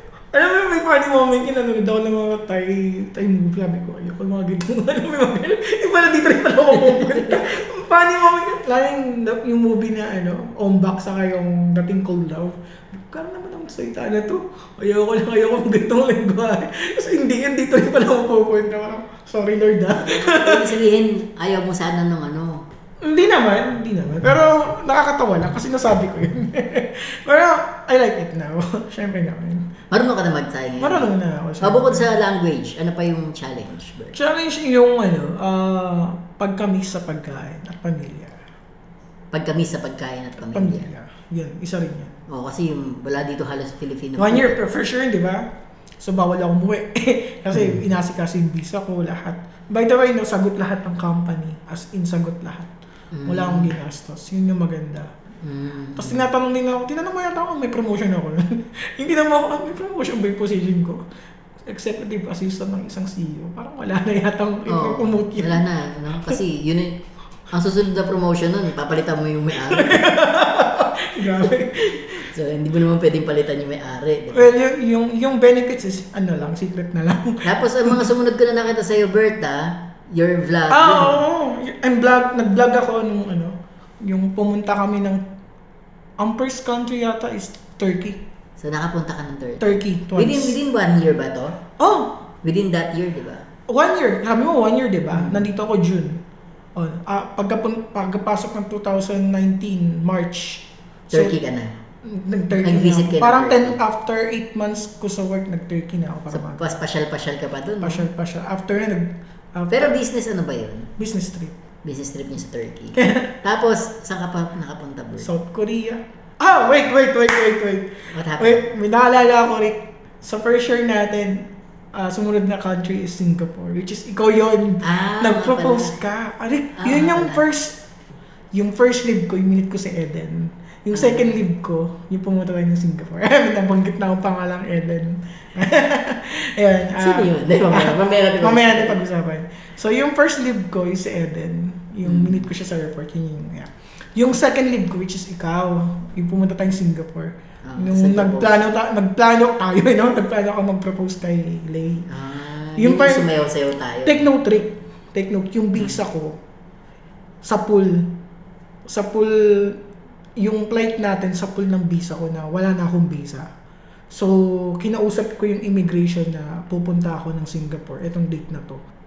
Alam mo, may funny moment yun, nanonood ako ng mga Thai, Thai movie. Sabi ko, ayoko yung mga gitong, alam mo, yung mga ganun. Yung pala dito rin pala ako pupunta. funny moment yun. Lalo yung, yung movie na, ano, Ombak sa kayong Dating Cold Love. Karoon naman ang salita na to. Ayoko lang, ayoko ng gitong lingwahe. Tapos hindi yan, dito rin pala ako pupunta. Parang, sorry Lord ah. Ibig sabihin, ayaw mo sana nung ano. Hindi naman, hindi naman. Pero nakakatawa lang kasi nasabi ko yun. Pero I like it now. Siyempre naman. Marunong ka na mag-Thai ngayon. Marunong na ako. Ah, siya. bukod sa language, ano pa yung challenge, Bert? Challenge yung ano, ah pagkamis sa pagkain at pamilya. Pagkami sa pagkain at pamilya. Pamilya. Yan, isa rin yan. Oo, kasi yung wala dito halos Filipino. One year for sure, di ba? So bawal akong umuwi. kasi Hmm. inasikaso yung visa ko, lahat. By the way, no, sagot lahat ng company. As in, sagot lahat. Wala Hmm. akong ginastos. Yun yung maganda. Mm. Tapos tinatanong din ako, tinanong mo yata ako kung may promotion ako. Hindi naman ako, "Ah, may promotion ba yung position ko? Executive assistant ng isang CEO. Parang wala na yata ang Oo, ipopromote yun. Oh, wala na. No? Kasi yun yung, ang susunod na promotion nun, papalitan mo yung may-ari. Grabe. So, hindi mo naman pwedeng palitan yung may-ari. di ba? Well, yung, yung, yung benefits is ano lang, secret na lang. Tapos, ang mga sumunod ko na nakita sa'yo, Bert, ah, your vlog. Ah, yun. oo. oo. I'm vlog, nag-vlog ako nung ano, yung pumunta kami ng, ang first country yata is Turkey. So, nakapunta ka ng Turkey. Turkey, Within, twice. within one year ba to? Oh, Within that year, di ba? One year. Sabi mo, one year, di ba? Nandito ako June. Oh, ah, pagkapun- pagkapasok ng 2019, March. So, Turkey ka na. Nag-Turkey Nag-visit na ka ako. na Parang Turkey. 10, after 8 months ko sa work, nag-Turkey na ako. So, Parang mag- pas pasyal-pasyal ka pa dun. no? pasyal, pasyal. After na, nag, after Pero business ano ba yun? business trip. business trip niya sa Turkey. Tapos, saan ka pa nakapunta, bro? South Korea. Ah, wait, wait, wait, wait, wait. What happened? Wait, may naalala ako, Rick. Sa first year natin, ah, sumunod na country is Singapore, which is ikaw yon Ah, Nag-propose ka. Ah, Rick, Ah, yun yung pala. first, yung first live ko, yung minute ko sa Eden. Yung second Ah. live ko, yung pumunta tayo ng Singapore. Eh, nabanggit na akong pangalang Eden. Ayan. ah, Sino yun? Hindi, mamaya. Mamaya natin Mamaya natin pag-usapan. So, yung first leave ko is si Eden. Yung Hmm. minute ko siya sa airport, yun yung yeah. Yung second leave ko, which is ikaw, yung pumunta tayong Singapore. Ah, nung Singapore. nagplano, ta- nagplano tayo, you know? nagplano ka mag-propose kay Lay. Ah, Yung yung par- sumayaw-sayaw tayo. Take note, Rick. Take note, yung visa ko, sa pool. Sa pool, yung flight natin sa pool ng visa ko na wala na akong visa. So, kinausap ko yung immigration na pupunta ako ng Singapore, etong date na to.